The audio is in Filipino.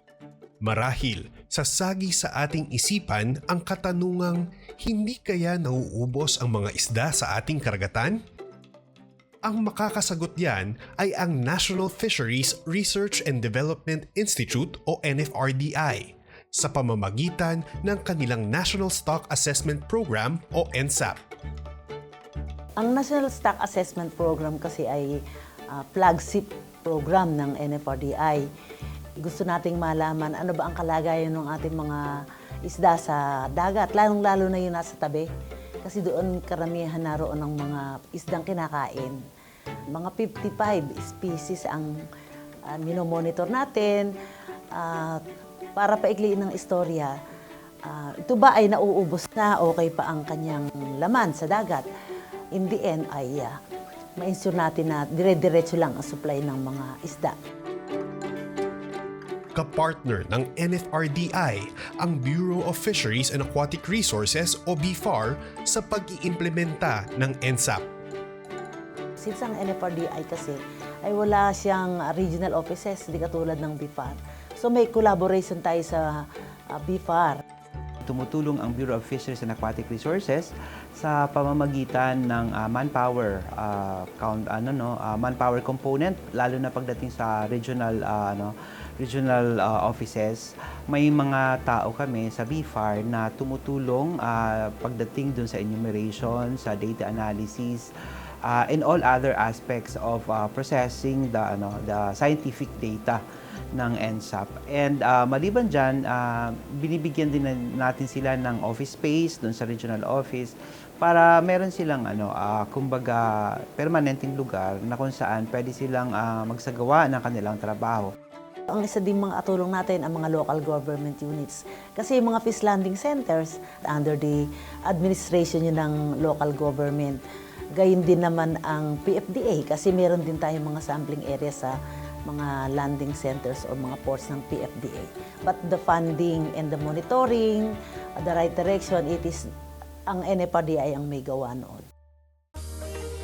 Marahil, sasagi sa ating isipan ang katanungang hindi kaya nauubos ang mga isda sa ating karagatan? Ang makakasagot yan ay ang National Fisheries Research and Development Institute o NFRDI sa pamamagitan ng kanilang National Stock Assessment Program o NSAP. Ang National Stock Assessment Program kasi ay ah, flagship program ng NFRDI. Gusto nating malaman ano ba ang kalagayan ng ating mga isda sa dagat, lalong-lalo na yung nasa tabi. Kasi doon karamihan naroon ng mga isdang kinakain. Mga 55 species ang ah, minomonitor natin. Ah, para paikliin ng istorya, ah, ito ba ay nauubos na okay pa ang kanyang laman sa dagat? In the end ay ah, ma-ensure natin na dire-diretso lang ang supply ng mga isda. Kapartner ng NFRDI ang Bureau of Fisheries and Aquatic Resources o BFAR sa pag-iimplementa ng NSAP. Since ang NFRDI kasi ay wala siyang ah, regional offices, hindi katulad ng BIFAR. So may collaboration tayo sa ah, BIFAR. Tumutulong ang Bureau of Fisheries and Aquatic Resources sa pamamagitan ng ah, manpower ah, count ano no ah, manpower component lalo na pagdating sa regional ah, ano regional ah, offices. May mga tao kami sa BFAR na tumutulong ah, pagdating dun sa enumeration sa data analysis ah, and all other aspects of ah, processing the ano the scientific data ng NSAP. And ah, maliban dyan, ah, binibigyan din na- natin sila ng office space doon sa regional office para meron silang ano, ah, kumbaga permanenteng lugar na kung saan pwede silang ah, magsagawa ng kanilang trabaho. Ang isa din mga atulong natin ang mga local government units. Kasi yung mga fish landing centers under the administration yun ng local government. Gayun din naman ang PFDA kasi meron din tayong mga sampling area sa mga landing centers o mga ports ng PFDA. But the funding and the monitoring, the right direction, it is ang NFRDI ang may gawa noon.